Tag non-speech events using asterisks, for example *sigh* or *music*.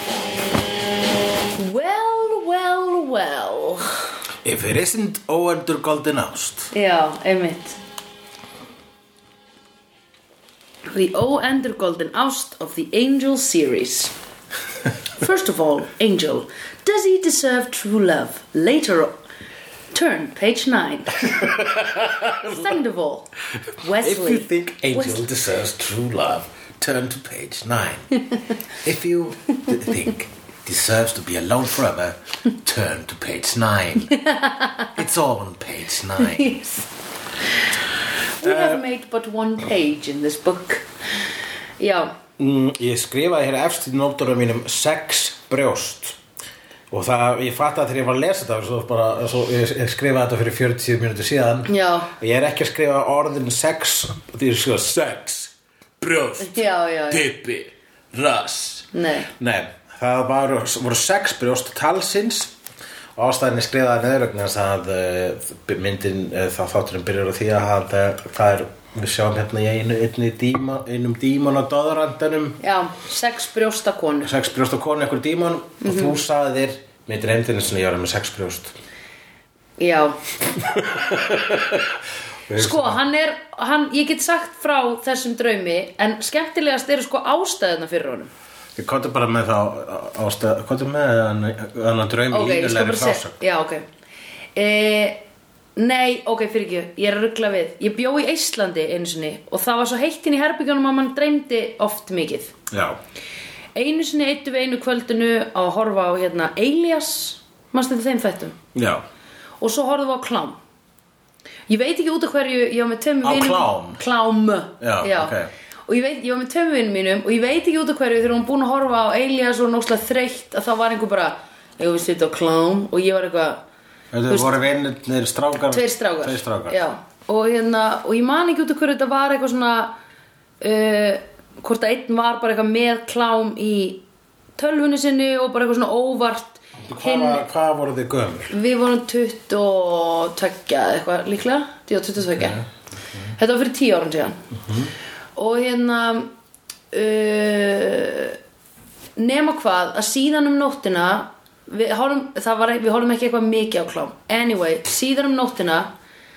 Mér isn't óendur golden ást. Já, einmitt The O-Ender Golden Oust of the Angel series First of all, Angel Does he deserve true love? Later on Turn, page *laughs* 9 Second of all, If Wesley you think Angel Wes- deserves true love, turn to page 9. if you th- think deserves to be alone forever, turn to page 9. it's all on page 9. Yes. We have made but one page in this book Já, Mm, ég skrifaði hér efst í nótunum mínum sex brjóst og það, ég fatt að þegar ég var að lesa þetta svo bara, svo ég, ég skrifaði þetta fyrir 40 mínútur síðan Já. og ég er ekki að skrifa orðin sex því ég skrifa sex, brjóst Já, já, já. pippi, rass Nei. það var, voru sex brjóst talsins og ástæðinni skrifaði neðurögn þess að uh, myndin, uh, þá þátturinn byrjar á því að uh, það er við sjáum hérna í einu, einu díma, einum dímon á doðrandanum já, sex brjóstakonu sex brjóst og konu ykkur dímon Mhm. og þú sagðir mér dreymdinn eins og ég var með sex brjóst Já Sko, hann er hann, Ég get sagt frá þessum draumi En skemmtilegast eru sko ástæðuna fyrir honum ég konti bara með þá ástæð konti með hann hann að draumi Ok, ég skal línulegri bara segja frásögn Já, ok e, Nei, ok, fyrir ekki, ég er að ruggla við Ég bjó í Íslandi einu sinni Og það var svo heitt inn í herbyggjunum að mann dreymdi oft mikið já, Einu sinni eittu við einu kvöldinu Að horfa á hérna Elias Manstu þetta þeim þættum já og svo horfðum við á klám ég veit ekki út af hverju ég var með tveimur Á vinum klám? klám Já, ok. og ég, veit, ég var með tveimur vinum mínum og ég veit ekki út af hverju þegar hún búin að horfa á Elias og nógslega þreytt að það var einhver bara ég var sýtt á klám og ég var eitthvað þetta veist- voru vinnir strákar tveir strákar, tveir strákar Já, og, hérna, og ég man ekki út af hverju þetta var eitthvað svona uh, hvort að einn var bara eitthvað með klám í tölvunni sinni og bara eitthvað svona óvart hvað, var, hvað voru þið gömur? Við vorum 22 eða eitthvað líklega, já 22 Þetta var fyrir 10 árum síðan Mhm. Og hérna uh, Nema hvað að síðan um nóttina Við horfum, það var, við horfum ekki eitthvað mikið á klám Anyway, síðan um nóttina